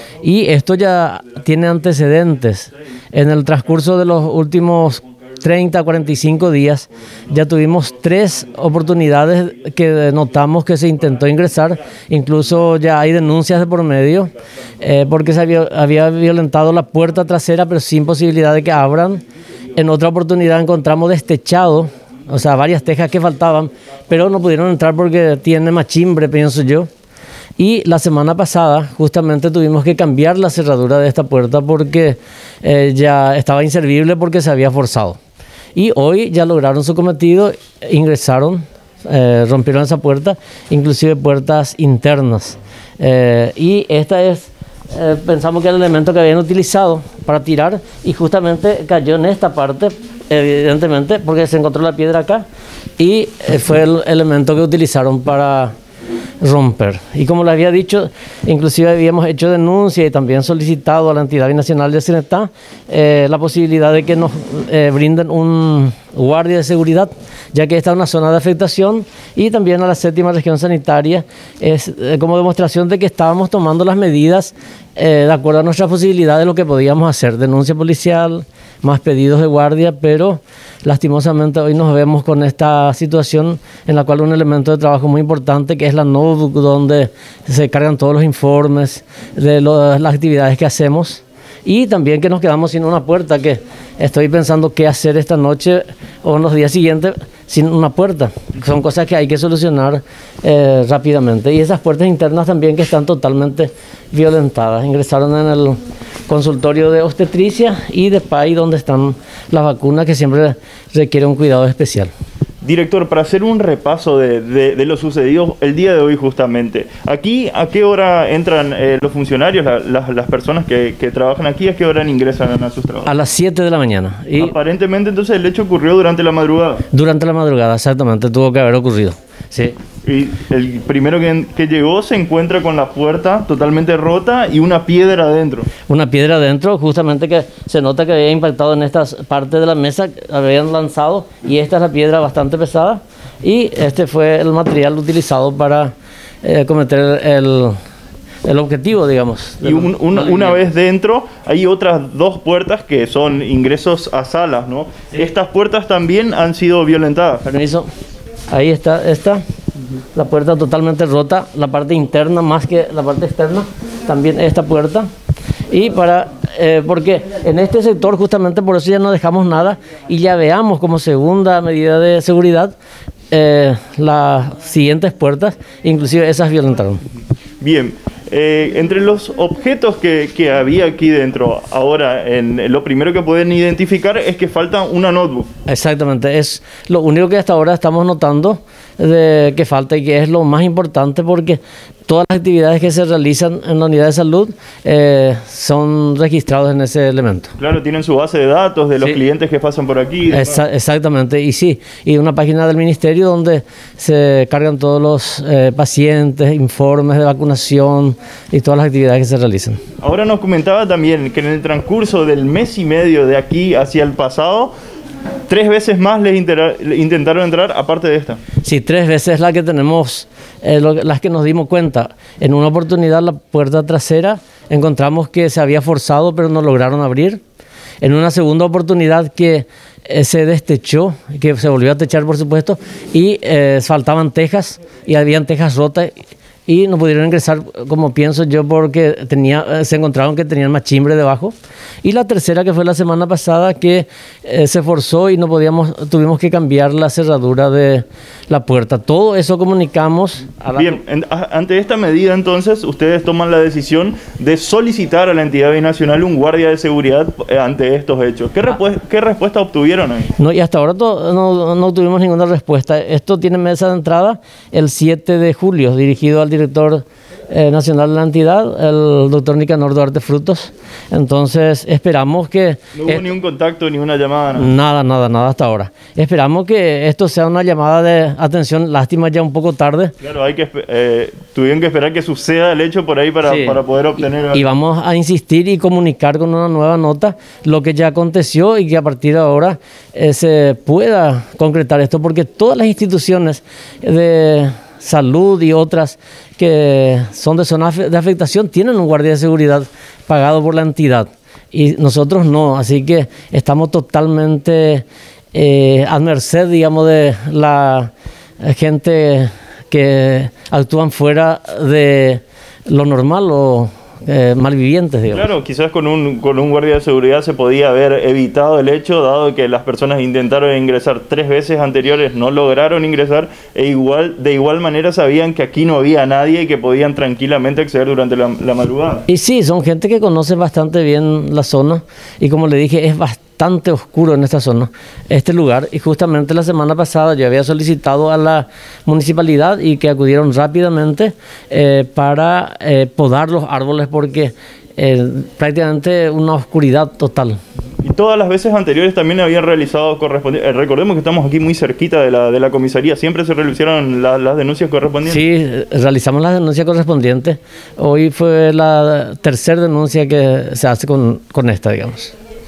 Y esto ya tiene antecedentes. En el transcurso de los últimos 30, 45 días, ya tuvimos tres oportunidades que notamos que se intentó ingresar, incluso ya hay denuncias de por medio, eh, porque se había, había violentado la puerta trasera, pero sin posibilidad de que abran. En otra oportunidad encontramos destechado, o sea, varias tejas que faltaban, pero no pudieron entrar porque tiene machimbre, pienso yo. Y la semana pasada justamente tuvimos que cambiar la cerradura de esta puerta porque eh, ya estaba inservible porque se había forzado. Y hoy ya lograron su cometido, ingresaron, eh, rompieron esa puerta, inclusive puertas internas. Eh, y esta es, pensamos que era el elemento que habían utilizado para tirar y justamente cayó en esta parte, evidentemente, porque se encontró la piedra acá y fue el elemento que utilizaron para romper. Y como le había dicho, inclusive habíamos hecho denuncia y también solicitado a la entidad binacional de Senetá eh, la posibilidad de que nos eh, brinden un guardia de seguridad, ya que esta es una zona de afectación, y también a la séptima región sanitaria, es eh, como demostración de que estábamos tomando las medidas de acuerdo a nuestras posibilidades de lo que podíamos hacer, denuncia policial, más pedidos de guardia, pero lastimosamente hoy nos vemos con esta situación en la cual un elemento de trabajo muy importante que es la notebook donde se cargan todos los informes de las actividades que hacemos y también que nos quedamos sin una puerta que estoy pensando qué hacer esta noche o en los días siguientes sin una puerta. Son cosas que hay que solucionar eh, rápidamente. Y esas puertas internas también que están totalmente violentadas. Ingresaron en el consultorio de obstetricia y de PAI donde están las vacunas que siempre requieren un cuidado especial. Director, para hacer un repaso de, lo sucedido el día de hoy justamente, aquí a qué hora entran eh, los funcionarios, las personas que, trabajan aquí, a qué hora ingresan a sus trabajos? A las 7 de la mañana. Y Aparentemente entonces el hecho ocurrió durante la madrugada. Durante la madrugada, exactamente, tuvo que haber ocurrido. Sí. Y el primero que, llegó se encuentra con la puerta totalmente rota y una piedra adentro. Una piedra adentro, justamente que se nota que había impactado en esta parte de la mesa, habían lanzado, y esta es la piedra bastante pesada. Y este fue el material utilizado para eh, cometer el, el objetivo, digamos. Y una vez dentro, hay otras dos puertas que son ingresos a salas, ¿no? Estas puertas también han sido violentadas. Permiso. Ahí está esta, la puerta totalmente rota, la parte interna más que la parte externa, también esta puerta. Y para, eh, porque en este sector justamente por eso ya no dejamos nada y ya veamos como segunda medida de seguridad eh, las siguientes puertas, inclusive esas violentaron. Bien, eh, entre los objetos que, que, había aquí dentro, ahora en, lo primero que pueden identificar es que falta una notebook. Exactamente, es lo único que hasta ahora estamos notando de que falta y que es lo más importante porque todas las actividades que se realizan en la unidad de salud eh, son registrados en ese elemento. Claro, tienen su base de datos de los clientes que pasan por aquí. exactamente, y sí, y una página del ministerio donde se cargan todos los eh, pacientes, informes de vacunación y todas las actividades que se realizan. Ahora nos comentaba también que en el transcurso del mes y medio de aquí hacia el pasado, tres veces más les intentaron entrar aparte de esta. Sí, tres veces la que tenemos, eh, las que nos dimos cuenta. En una oportunidad la puerta trasera encontramos que se había forzado pero no lograron abrir. En una segunda oportunidad que eh, se destechó, que se volvió a techar por supuesto, y eh, faltaban tejas y habían tejas rotas no pudieron ingresar, como pienso yo, porque tenía, eh, se encontraron que tenían machimbre debajo. Y la tercera, que fue la semana pasada, que eh, se forzó y no podíamos, tuvimos que cambiar la cerradura de la puerta. Todo eso comunicamos. A Bien, ante esta medida, entonces, ustedes toman la decisión de solicitar a la entidad binacional un guardia de seguridad eh, ante estos hechos. ¿Qué, ah. ¿qué respuesta obtuvieron ahí? No, y hasta ahora no, no tuvimos ninguna respuesta. Esto tiene mesa de entrada el 7 de julio, dirigido al director eh, nacional de la entidad, el doctor Nicanor Duarte Frutos. Entonces esperamos que... No hubo eh, ni un contacto, ni una llamada. Nada, nada, nada hasta ahora. Esperamos que esto sea una llamada de atención, lástima ya un poco tarde. Claro, hay que, eh, tuvieron que esperar que suceda el hecho por ahí para, Sí. para poder obtener... Y, y vamos a insistir y comunicar con una nueva nota lo que ya aconteció y que a partir de ahora eh, se pueda concretar esto, porque todas las instituciones de salud y otras que son de zona de afectación tienen un guardia de seguridad pagado por la entidad y nosotros no, así que estamos totalmente eh, a merced, digamos, de la gente que actúan fuera de lo normal o eh, malvivientes, digamos. Claro, quizás con un, con un guardia de seguridad se podía haber evitado el hecho, dado que las personas intentaron ingresar tres veces anteriores, no lograron ingresar, e igual, de igual manera sabían que aquí no había nadie y que podían tranquilamente acceder durante la, la madrugada. Y sí, son gente que conoce bastante bien la zona y como le dije, es bastante oscuro en esta zona, este lugar. Y justamente la semana pasada yo había solicitado a la municipalidad y que acudieron rápidamente eh, para eh, podar los árboles porque eh, prácticamente una oscuridad total. Y todas las veces anteriores también habían realizado correspondientes. recordemos que estamos aquí muy cerquita de la, de la comisaría. Siempre se realizaron la- las denuncias correspondientes. Sí, realizamos las denuncias correspondientes. Hoy fue la tercera denuncia que se hace con, con esta, digamos.